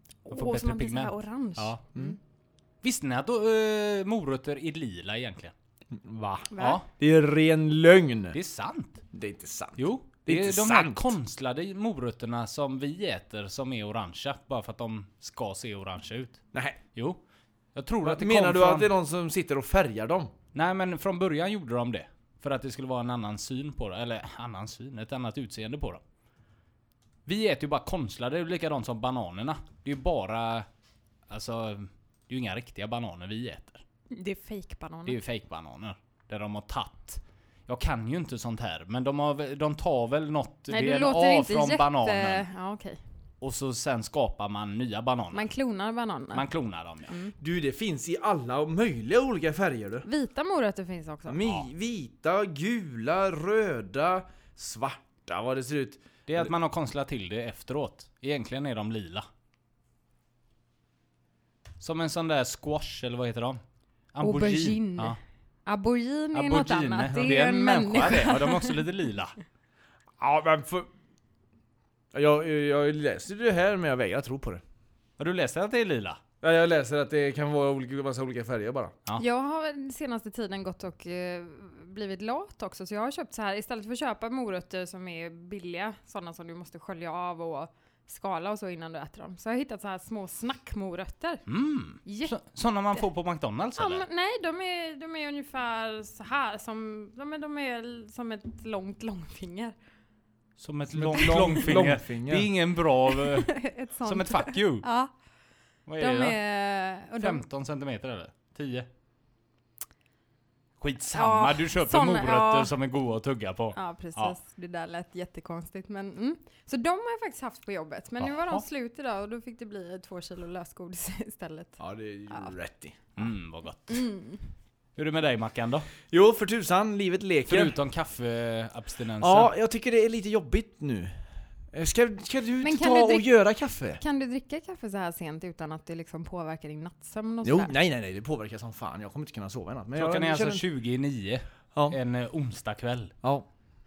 det Man får Åh, bättre så man blir såhär pigment. orange. Ja. Mm. Visste ni att äh, morötter är lila egentligen? Va? Va? Ja, Det är ren lögn. det är sant. Det är inte sant. Jo, Det är det är, inte de här sant. konstlade morötterna som vi äter som är orangea. Bara för att de ska se orangea ut. Nej. Jo. Jag tror att det Menar kom du från... att det är någon som sitter och färgar dem? Nej men från början gjorde de det. För att det skulle vara en annan syn på det. Eller annan syn, ett annat utseende på dem. Vi äter ju bara konstlade, det är ju likadant som bananerna. Det är ju bara... Alltså, det är ju inga riktiga bananer vi äter. Det är Det är fejkbananer. ju fejkbananer. Där de har tagit. Jag kan ju inte sånt här, men de, har, väl- de tar väl något, Nej det är du en låter A inte från jätte... bananen. Ja okej. Och så sen skapar man nya bananer. Man, Man Mm. klonar bananerna. klonar dem ja. Du, det finns i alla möjliga olika färger du. Vita morötter finns också. Mi- Vita, gula, röda, svarta vad det ser ut. Det är att man har konstlat till det efteråt. Egentligen är de lila. Som en sån där squash, eller vad heter de? Aubergine. Ja. Aubergine är något Aubergine. annat. Det, det är en människa det. Ja, människa. de är också lite lila. Ja, men för... Jag, jag läser det här men jag vägrar tro på det. Har du läst att det är lila? Ja, jag läser att det kan vara olika, massa olika färger bara. Ja. Jag har den senaste tiden gått och eh, blivit lat också, så jag har köpt så här istället för att köpa morötter som är billiga, sådana som du måste skölja av och skala och så innan du äter dem, så har jag hittat så här små snackmorötter. Mm. Jätte- Så, såna man får på McDonalds Ja, eller? men, nej, de är, de är ungefär så här som, de är, de är l- som ett långt långfinger. Som ett Som ett långt lång- långfinger. Det långfinger. är ingen bra... eh, ett sånt. som ett fuck you. Ja, Vad de är det är... då? och de- 15 centimeter eller? 10? Skitsamma, Ja, du köper sån- morötter ja. som är goda att tugga på. Ja precis, Ja. det där lät jättekonstigt. Men, mm. Så de har jag faktiskt haft på jobbet, men nu var Jaha. de slut idag och då fick det bli två kilo lösgodis istället. Ja, det är ju Ja. rätt i. Mm, vad gott. Hur är det med dig Mackan då? Jo, för tusan, livet leker. Förutom kaffeabstinensen. Ja, jag tycker det är lite jobbigt nu. Eh, Ska, ska du Men inte kan ta du och drick- göra kaffe? Kan du dricka kaffe så här sent utan att det liksom påverkar din nattsömn och Jo, sådär? nej nej nej, det påverkar som fan. Jag kommer inte kunna sova i natt. Men Klockan jag, är alltså känner- 20 i nio Ja. en eh, onsdagkväll. Ja.